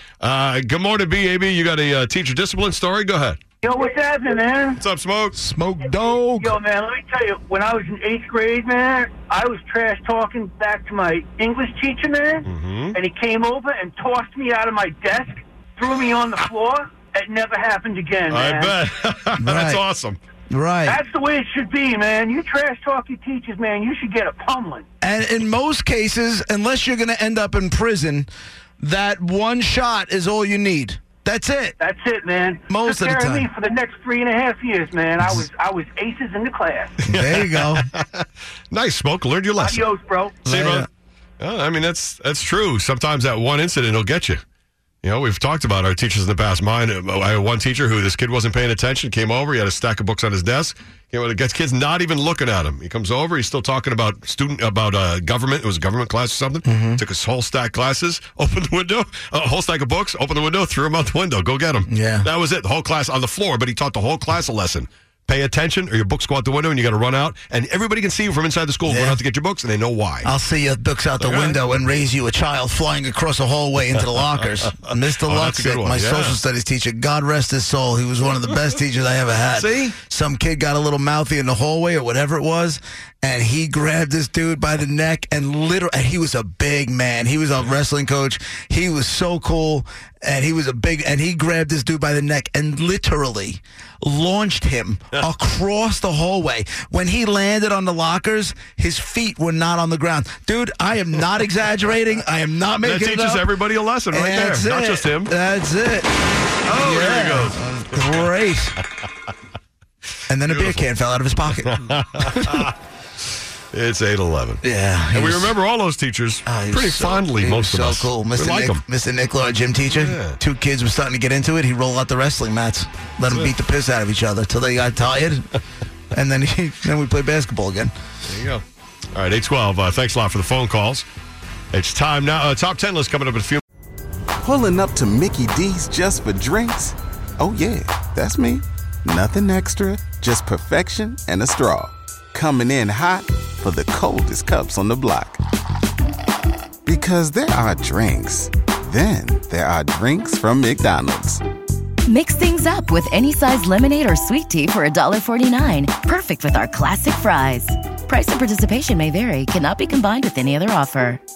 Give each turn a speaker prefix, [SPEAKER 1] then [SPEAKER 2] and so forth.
[SPEAKER 1] Uh, good morning, BAB. You got a uh, teacher discipline story? Go ahead.
[SPEAKER 2] Yo, what's happening, man?
[SPEAKER 1] What's up, Smoke?
[SPEAKER 3] Smoke dog.
[SPEAKER 2] Yo, man, let me tell you, when I was in eighth grade, man, I was trash talking back to my English teacher, man,
[SPEAKER 1] Mm-hmm.
[SPEAKER 2] and he came over and tossed me out of my desk, threw me on the floor. It never happened again,
[SPEAKER 1] I
[SPEAKER 2] man.
[SPEAKER 1] bet. That's
[SPEAKER 3] Right.
[SPEAKER 1] awesome.
[SPEAKER 3] Right.
[SPEAKER 2] That's the way it should be, man. You trash talk your teachers, man. You should get a pummeling.
[SPEAKER 3] And in most cases, unless you're going to end up in prison, that one shot is all you need. That's it.
[SPEAKER 2] That's it, man.
[SPEAKER 3] Most
[SPEAKER 2] Took
[SPEAKER 3] of the
[SPEAKER 2] care me for the next three and a half years, man. I was I was aces in the class.
[SPEAKER 3] There you go.
[SPEAKER 1] Nice, Smoke. Learned your lesson.
[SPEAKER 2] Adios, bro.
[SPEAKER 1] See,
[SPEAKER 3] Later.
[SPEAKER 1] brother? Well, I mean, that's that's true. Sometimes that one incident will get you. You know, we've talked about our teachers in the past. Mine, I had one teacher who this kid wasn't paying attention, came over, he had a stack of books on his desk. You know, the kid's not even looking at him. He comes over, he's still talking about student, about uh, government. It was a government class or something.
[SPEAKER 3] Mm-hmm.
[SPEAKER 1] Took his whole stack of glasses, opened the window, a whole stack of books, opened the window, threw him out the window. Go get him.
[SPEAKER 3] Yeah.
[SPEAKER 1] That was it. The whole class on the floor, but he taught the whole class a lesson. Pay attention, or your books go out the window, and you got to run out. And everybody can see you from inside the school. Run
[SPEAKER 3] Yeah.
[SPEAKER 1] out to get your books, and they know why.
[SPEAKER 3] I'll see your books out the window and raise you a child flying across a hallway into the lockers. Uh, Mr.
[SPEAKER 1] Oh, that's a good
[SPEAKER 3] Luxick, my
[SPEAKER 1] yeah.
[SPEAKER 3] social studies teacher, God rest his soul. He was one of the best teachers I ever had.
[SPEAKER 1] See?
[SPEAKER 3] Some kid got a little mouthy in the hallway or whatever it was, and he grabbed this dude by the neck and literally, and he was a big man. He was a wrestling coach. He was so cool, and he was a big, and he grabbed this dude by the neck and literally launched him across the hallway. When he landed on the lockers, his feet were not on the ground. Dude, I am not exaggerating. I am not making
[SPEAKER 1] That
[SPEAKER 3] it
[SPEAKER 1] teaches everybody a lesson right
[SPEAKER 3] That's
[SPEAKER 1] there. Not
[SPEAKER 3] it.
[SPEAKER 1] just him.
[SPEAKER 3] That's it.
[SPEAKER 1] Oh, there he goes.
[SPEAKER 3] Great. And then a beer can fell out of his pocket.
[SPEAKER 1] It's 811.
[SPEAKER 3] Yeah. he
[SPEAKER 1] And we
[SPEAKER 3] was-
[SPEAKER 1] remember all those teachers
[SPEAKER 3] he was
[SPEAKER 1] pretty
[SPEAKER 3] so-
[SPEAKER 1] fondly,
[SPEAKER 3] he
[SPEAKER 1] most
[SPEAKER 3] was
[SPEAKER 1] of
[SPEAKER 3] so
[SPEAKER 1] us.
[SPEAKER 3] cool.
[SPEAKER 1] We
[SPEAKER 3] Mr.
[SPEAKER 1] like
[SPEAKER 3] Nick,
[SPEAKER 1] him.
[SPEAKER 3] Mr. Nicola, our gym teacher.
[SPEAKER 1] Yeah.
[SPEAKER 3] Two kids were starting to get into it. He'd roll out the wrestling mats, let them beat the piss out of each other till they got tired, and then he, then we play basketball again.
[SPEAKER 1] There you go. All right, 812. Uh, thanks a lot for the phone calls. It's time now. Uh, top 10 list coming up in a few
[SPEAKER 4] Pulling up to Mickey D's just for drinks? Oh, yeah, that's me. Nothing extra, just perfection and a straw. Coming in hot for the coldest cups on the block. Because there are drinks, then there are drinks from McDonald's.
[SPEAKER 5] Mix things up with any size lemonade or sweet tea for $1.49. Perfect with our classic fries. Price and participation may vary, cannot be combined with any other offer.